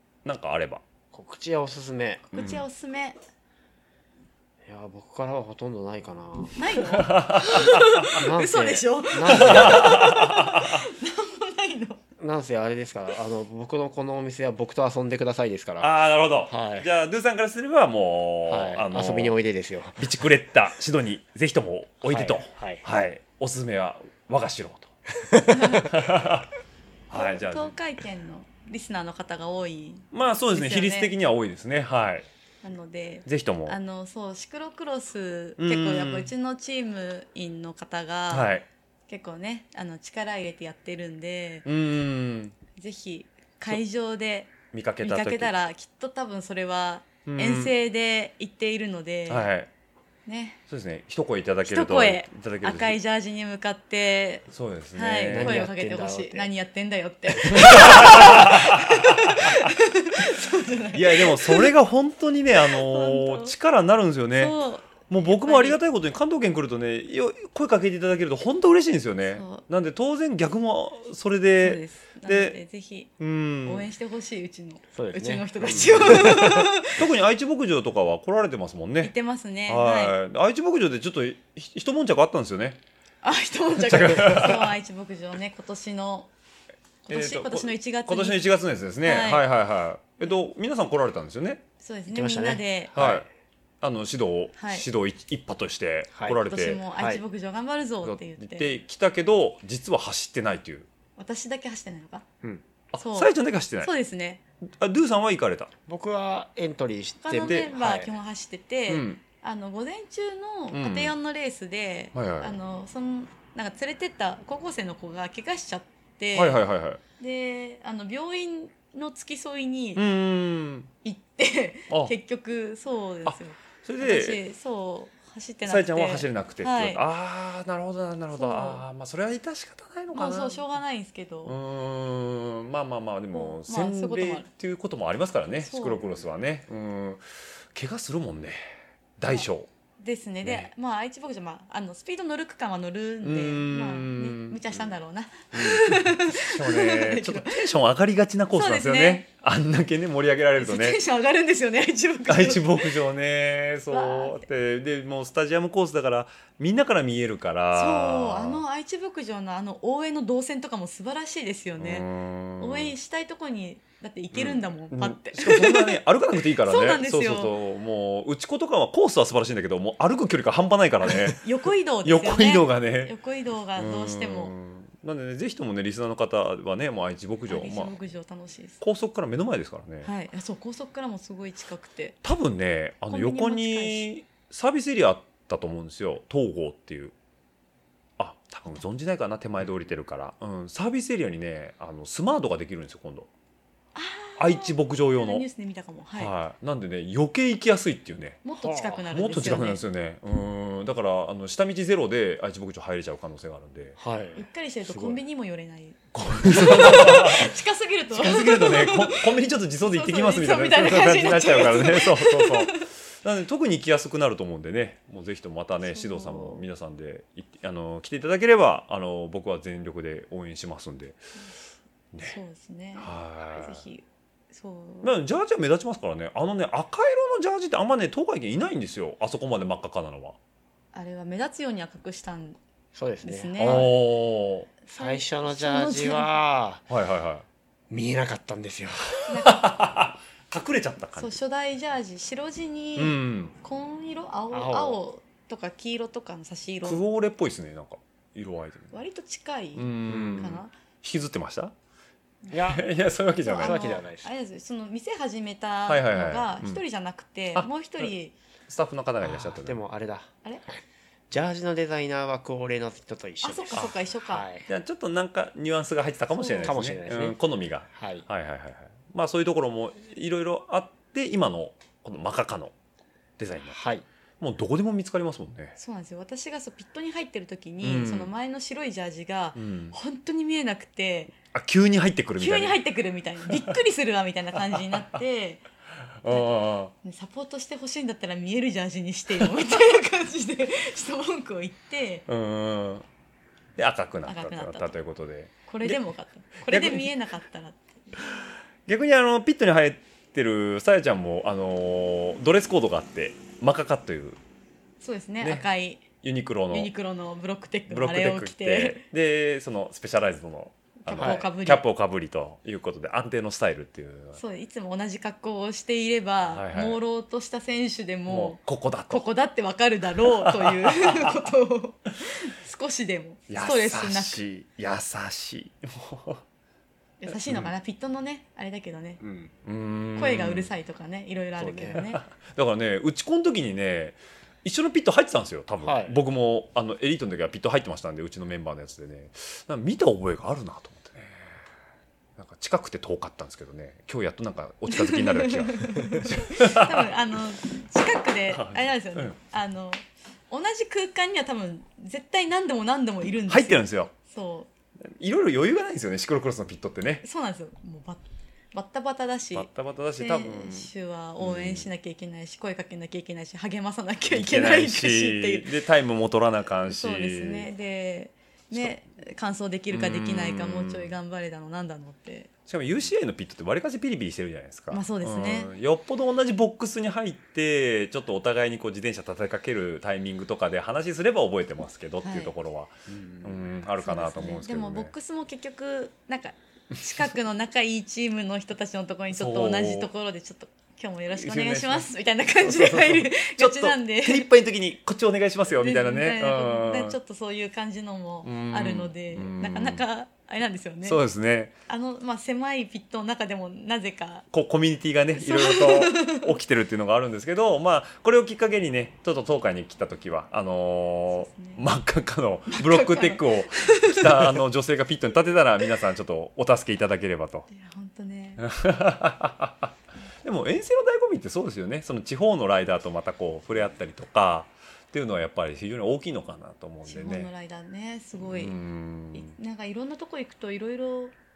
なんかあれば告知はおすすめ。らこちらおすすめいや僕からはほとんどない かな。 ないのなんせ嘘でしょなんせないのなんせあれですから、あの僕のこのお店は僕と遊んでくださいですから。ああなるほど、はいじゃあドゥさんからすればもう、はい、あの遊びにおいでですよ。ビチクレッタシドニーぜひともおいでと、はいははいいおすすめは我が城 と。はいじゃあ東海圏のリスナーの方が多いまあそうですねです比よね率的には多いですねはいなのでぜひともあのそうシクロクロス結うん構やっぱうちのチーム員の方はがい結構ねあの力入れてやってるんでうーんぜひ会場で見かけ見た時かけたらきっと多分それはうん遠征で行っているので、はいねそうですね。一声いただける一と。声いただけると赤いジャージに向かって、そうですね。はい、何声やをっかてけんだてろうほってしい何やってんだよっていや、でもそれが本当にね、あのー本当力になるんですよね。そうもう僕もありがたいことに関東圏来るとね、よ声かけていただけると本当嬉しいんですよねそう。なんで当然逆もそれそうで、ですでなのでぜひうん応援してほしいうちの、そううですちね。の人たち を特に愛知牧場とかは来られてますもん言っね。てますねはいはい。愛知牧場でちょっとひ一悶着あったんですよね。あ一悶着そう愛知牧場ね今年の今年、えーと今年の1月に今年の1月のやつですね。ははいいはいはい。えっと、皆さん来られたんですよね。そうです行っねてましみたんなねではい。はいあの指導を、はい指導一一派としてはい来られ今て、年も愛知牧場頑張るぞって言って、で来たけど実は走ってないという私だけ走ってないのかあそうさえちゃんだけ走ってそなういですねあドゥさんは行かれた僕はエントリーして他のでメンバー基はい本走ってて、うんあの午前中のうん家庭用のレースで、はいはいあのそのなんか連れてった高校生の子が怪我しちゃって、はいはいはいはいであの病院の付き添いうにーん行って、あ結局そうですよ。それで私そう走ってなさくえて、ちゃんは走れなくてっては言いわれたああなるほどななるほどそうああまあそれは致し方ないのまかあなそうしょうがないんですけうど、ーんまあまあまあでもまあそうい洗うこともある礼っていうこともありますからねそうシクロクロスはねうん怪我するもんね大小ですね。で、ねまあ愛知牧場まああのスピード乗る区間は乗るんで、うんまあね無茶したんだろうな。しかも ねちょっとテンション上がりがちなコースなんですよねそうですあんだけね盛り上げられるとね テンション上がるんですよね愛知牧場。愛知牧場ねそ わーうででもうスタジアムコースだからみんなから見えるからそうあの愛知牧場のあの応援の動線とかも素晴らしいですよね、ね応援したいとこにだって行けるんだもん、パって、しかもそんなね歩かなくていいからねそうなんですよそうそうそうもううち子とかはコースは素晴らしいんだけどもう歩く距離が半端ないからね 横移動ですよね横移動がね横移動がどうしてうもんなんでねぜひともねリスナーの方はねもう愛知牧場愛知まあ牧場楽しいです、高速から目の前ですからね、はいあそう高速からもすごい近くて多分ねあのコンビニも横近いにサービスエリアあったと思うんですよ東郷っていうあ多分存じないかな手前で降りてるから、うん、サービスエリアにねあのスマートができるんですよ今度愛知牧場用のニュー。スで見たかも、はいはい、なんでね余計行きやすいっていうねもっと近くなるもっんでとす近よくなるんねですよねうんだからあの下道ゼロで愛知牧場入れちゃう可能性があるんではうっい。かりしてるとすごいコンビニも寄れない 近すぎると近すぎるとねココンビニちょっと自走で行ってきますみたいなそうそうみたいな感じになっちゃそうそう感うじになっちゃうからねそうそうそうなので特に行きやすくなると思うんでねもうぜひともまたねそう獅童さんも皆さんで行ってあの来ていただければあの僕は全力で応援しますんで そうですねはいぜひそう、まあジャージは目立ちますからねあのね赤色のジャージってあんまね東海圏いないんですよあそこまで真っ赤かなのは、あれは目立つように赤くしたんそうですですね。ねあー最初のジャージははいはいはい見えなかったんですよ。隠れちゃったそ感うじ初代ジャージ白地うにん紺色青青青とか黄色とかの差しク色オーレっぽいですねなんか色合いで割と近いかうな、ん引きずってました いや、いやそういうわけじゃそうないあのそうわけではないですあれなんですよその店始めたのはいはいはがいうん一人じゃなくて、あもう一人、スタッフの方がいらっしゃったねでもあれだ。あれジャージのデザイナーは高齢の人と一緒あです。そっかそっか一緒か、はい。じゃあちょっとなんかニュアンスが入ってたかもしれないそうかもですしねれないですねうん好みがはい。はいはいはいはいまあそういうところもいろいろあって今のこのマカカのデザインがはい。もうどこでも見つかりますもんねそうなんですよ私がそうピットに入ってる時に、うんその前の白いジャージがうん本当に見えなくてあ急に入ってくるみた急いにな入ってくるみたいなびっくりするわみたいな感じになって。ああああねサポートしてほしいんだったら見えるジャージにしてよみたいな感じ でちょっと文句を言ってうんで赤くなった赤くなったとということでこれでもかとこれで見えなかったらって逆にあのピットに入ってるさやちゃんもあのードレスコードがあってマカカというそうですねね赤いユニクロのユニクロのブロックテックブロのッあクテれッをク着着ててでそのスペシャライズドのあのキャップをかぶりキャップをかぶりということで安定のスタイルっていうそういつも同じ格好をしていれはばいはい朦朧とした選手でもうもここだとここだってわかるだろうと いうことを少しでも優ストレスなくしい優しいも優しいのかなピットのねあれだけどねうん。ううーん声がうるさいとかねいろいろあるけどねだからね打ち込ん時にね一緒のピット入ってたんですよ多分、はい僕もあのエリートの時はピット入ってましたんでうちのメンバーのやつでねなんか見た覚えがあるなと思ってねなんか近くて遠かったんですけどね今日やっとなんかお近づきになる気が 多分あの近 くであれなんですよね、うんあの同じ空間には多分絶対何度も何度もいるんです入よってるんですよそいろいろ余裕がないんですよねシクロクロスのピットってねうそうなんですよもうバッバッタバタだしバッタバタだし多選分手は応援しなきゃいけないし、声かけなきゃいけないし励まさなきゃいけないだしっていうでタイムも取らなあかんしそうですねでね完走できるかできないかもうちょい頑張れだのなんだのってしかも UCI のピットってわりかしピリピリしてるじゃないですか、まあそうですねうんよっぽど同じボックスに入ってちょっとお互いにこう自転車叩きかけるタイミングとかで話すれば覚えてますけどっていうところは、うんああるかなと思うんですけど、ねでもボックスも結局なんか近くの仲いいチームの人たちのところにちょっと同じところでちょっと今日もよろしくお願いしますみたいな感じで入るちょがっ とちなんで。手いっぱいの時にこっちお願いしますよみたいなねみたいなことうんでちょっとそういう感じのもあるのでうんなかなかあれなんですよねそうですねあの、まあ、狭いピットの中でもなぜかこうコミュニティがねいろいろと起きてるっていうのがあるんですけど、まあ、これをきっかけにねちょっと東海に来た時はあのーそうですね真っ赤っかのブロックテックを着たあの女性がピットに立てたら皆さんちょっとお助けいただければと。いや本当ねでも遠征の醍醐味ってそうですよねその地方のライダーとまたこう触れ合ったりとかっていうのはやっぱり非常に大きいのかなと思うん地で方のね。ライダーねすごい、うんいなんかいろんなとこ行くといろいろ